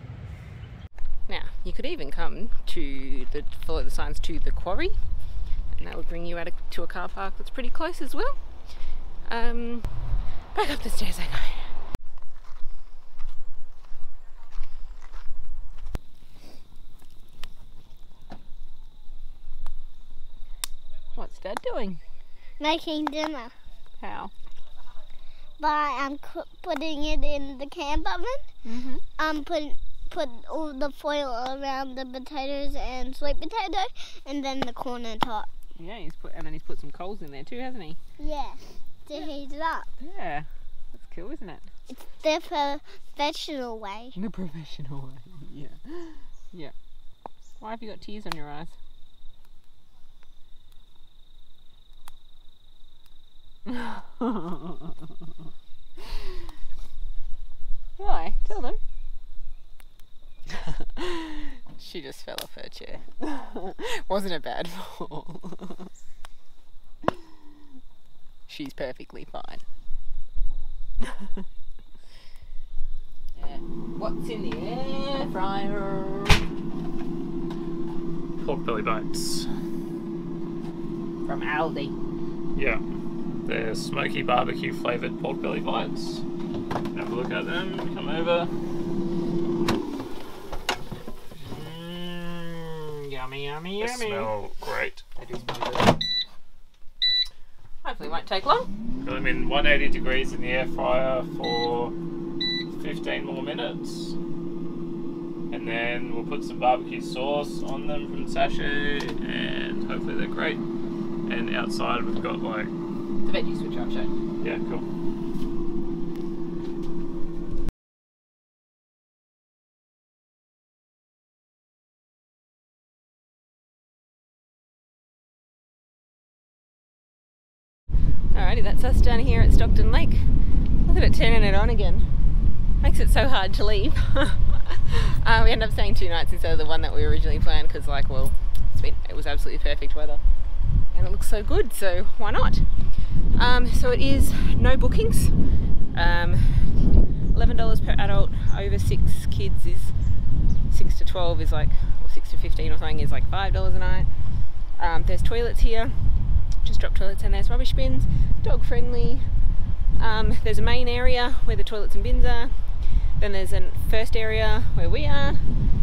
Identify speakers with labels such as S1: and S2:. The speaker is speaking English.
S1: Now, you could even come to the follow the signs to the quarry, and that will bring you out to a car park that's pretty close as well. Um, back up the stairs I go. What's Dad doing?
S2: Making dinner.
S1: How?
S2: But I'm putting it in the camp oven.
S1: Mm-hmm.
S2: I'm putting put all the foil around the potatoes and sweet potato, and then the corn on top.
S1: Yeah, he's put and then he's put some coals in there too, hasn't he?
S2: Yeah, to heat it up.
S1: Yeah, that's cool, isn't it?
S2: It's the professional way.
S1: In a professional way. Yeah, yeah. Why have you got tears on your eyes? Why? Tell them. she just fell off her chair. Wasn't a bad fall. She's perfectly fine. Yeah. What's in the air fryer?
S3: Pork belly bites.
S1: From Aldi.
S3: Yeah. They're smoky barbecue flavoured pork belly bites. Have a look at them. Come over.
S1: Mm, yummy, yummy,
S3: They
S1: yummy.
S3: smell great.
S1: They do smell good. Hopefully, it won't take long.
S3: Put them in 180 degrees in the air fryer for 15 more minutes. And then we'll put some barbecue sauce on them from Sachet, and hopefully they're great. And outside we've got like,
S1: The veggies which I've shown.
S3: yeah, cool.
S1: Alrighty, that's us down here at Stockton Lake. Look at it turning it on again. Makes it so hard to leave. uh, we ended up staying two nights instead of the one that we originally planned because, like, well, it's been it was absolutely perfect weather, and it looks so good. So why not? Um, so it is no bookings. Um, Eleven dollars per adult. Over six kids is six to twelve is like, or six to fifteen or something is like five dollars a night. Um, there's toilets here just drop toilets and there's rubbish bins, dog friendly. Um, there's a main area where the toilets and bins are. Then there's a first area where we are,